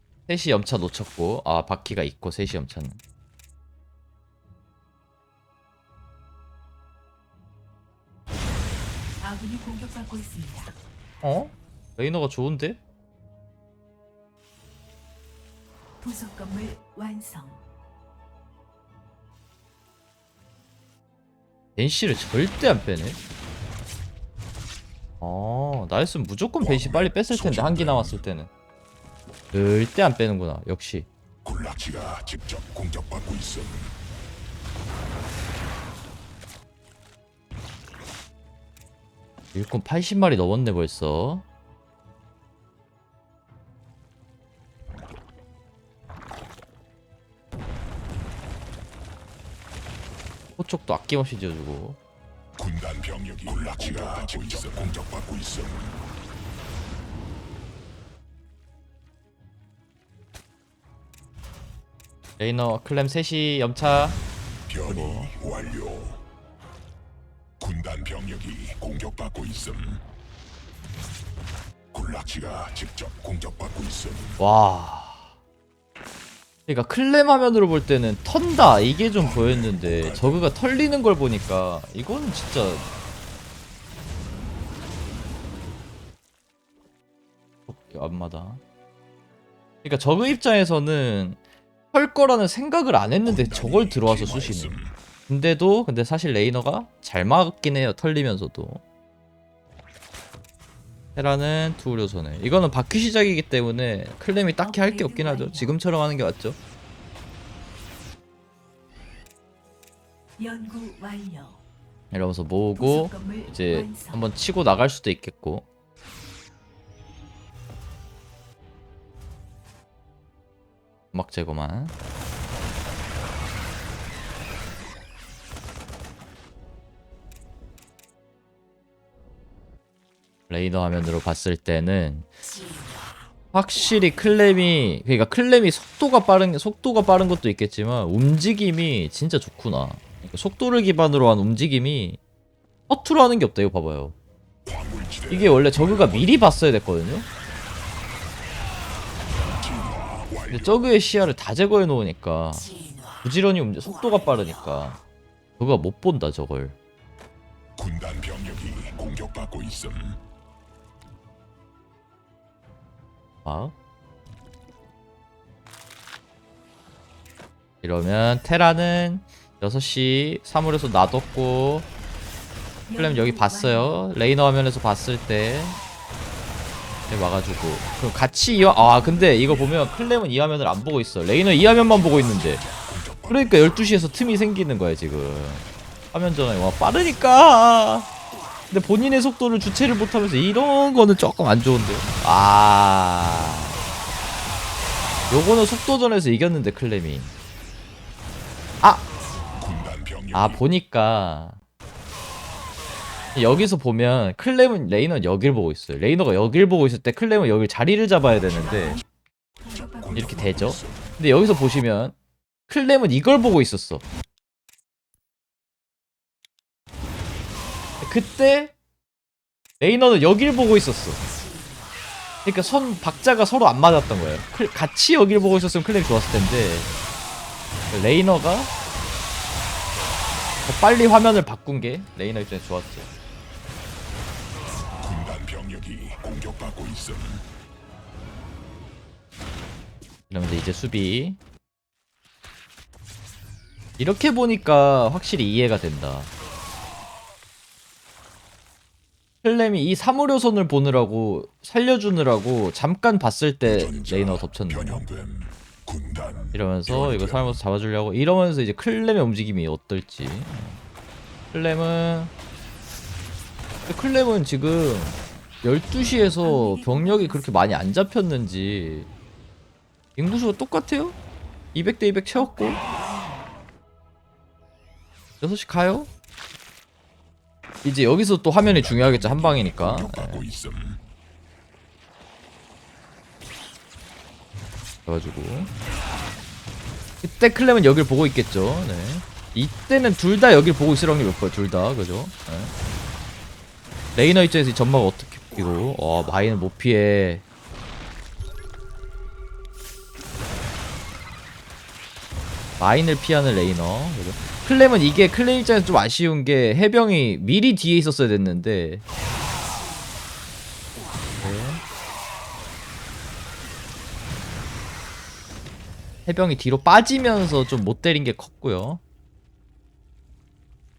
3시 염차 놓쳤고 아 바퀴가 있고 3시 염차는 아군이 공격받고 있습니다. 어? 레이너가 좋은데? 부속 건물 완성. 벤시를 절대 안 빼네. 어 나였으면 무조건 벤시 빨리 뺐을 텐데 한기 남았을 때는. 절대 안 빼는구나 역시. 굴라지가 직접 공격받고 있음. 일꾼 80마리 넘었네 벌써 호쪽도 아낌없이 지어주고 군단 병력이 굴라지가 직접 공격받고 있음. 레이너 클램 3시 염차 변이 완료. 군단 병력이 공격받고 있음. 굴라지가 직접 공격받고 있음. 와. 그러니까 클램 화면으로 볼 때는 턴다 이게 좀 보였는데 저그가 털리는 걸 보니까 이거는 진짜 어, 안마다. 그러니까 저그 입장에서는 털 거라는 생각을 안 했는데 저걸 들어와서 쑤시네. 근데도 근데 사실 레이너가 잘 막긴 해요 털리면서도. 테라는 투우려서네. 이거는 바퀴 시작이기 때문에 클램이 딱히 할 게 없긴 하죠. 지금처럼 하는 게 맞죠. 연구 완료. 이러면서 모으고 이제. 한번 치고 나갈 수도 있겠고. 막 제거만. 레이더 화면으로 봤을 때는 확실히 클램이 그러니까 클램이 속도가 빠른 속도가 빠른 것도 있겠지만 움직임이 진짜 좋구나. 그러니까 속도를 기반으로 한 움직임이 허투루 하는 게 없다. 이거 봐봐요. 이게 원래 저그가 미리 봤어야 됐거든요. 근데 저그의 시야를 다 제거해 놓으니까 부지런히 움직 속도가 빠르니까 저그가 못 본다 저걸. 군단 병력이 공격받고 있음. 아. 이러면 테라는 6시 사물에서 놔뒀고 클램 여기 봤어요. 레이너 화면에서 봤을 때. 와가지고. 그럼 같이 이화 아 근데 이거 보면 클램은 이 화면을 안 보고 있어. 레이너 이 화면만 보고 있는데. 그러니까 12시에서 틈이 생기는 거야 지금. 화면 전환이 와 빠르니까 근데 본인의 속도를 주체를 못하면서 이런 거는 조금 안 좋은데요 아 요거는 속도전에서 이겼는데 군단 병력이 아 보니까 여기서 보면 클렘은 레이너는 여길 보고 있어요. 레이너가 여길 보고 있을 때 클렘은 여기 자리를 잡아야 되는데 이렇게 되죠. 근데 여기서 보시면 클렘은 이걸 보고 있었어. 그때 레이너는 여길 보고 있었어. 그러니까 선 박자가 서로 안 맞았던 거예요. 클- 같이 여길 보고 있었으면 클렘이 좋았을 텐데 레이너가 더 빨리 화면을 바꾼 게 레이너 입장에 좋았죠. 군단 병력이 공격받고 있음. 이러면서 이제 수비 이렇게 보니까 확실히 이해가 된다 헬렘이 이 사무료선을 보느라고 살려주느라고 잠깐 봤을 때 레이너 덮쳤네 이러면서 이거 살면서 잡아주려고 이러면서 이제 클렘의 움직임이 어떨지. 클렘은 클렘은 지금 12시에서 병력이 그렇게 많이 안 잡혔는지 인구수가 똑같아요? 200 대 200 채웠고? 6시 가요? 이제 여기서 또 화면이 중요하겠죠 한 방이니까. 잡아주고 이때 클렘은 여길 보고 있겠죠 네. 이때는 둘 다 여길 보고 있을 확률이 높아요 둘다 그죠 네. 레이너 입장에서 이 전막 어떻게 피고 와 마인은 못 피해 마인을 피하는 레이너 클렘은 이게 클렘 입장에서 좀 아쉬운 게 해병이 미리 뒤에 있었어야 됐는데 네. 해병이 뒤로 빠지면서 좀 못 때린 게 컸고요.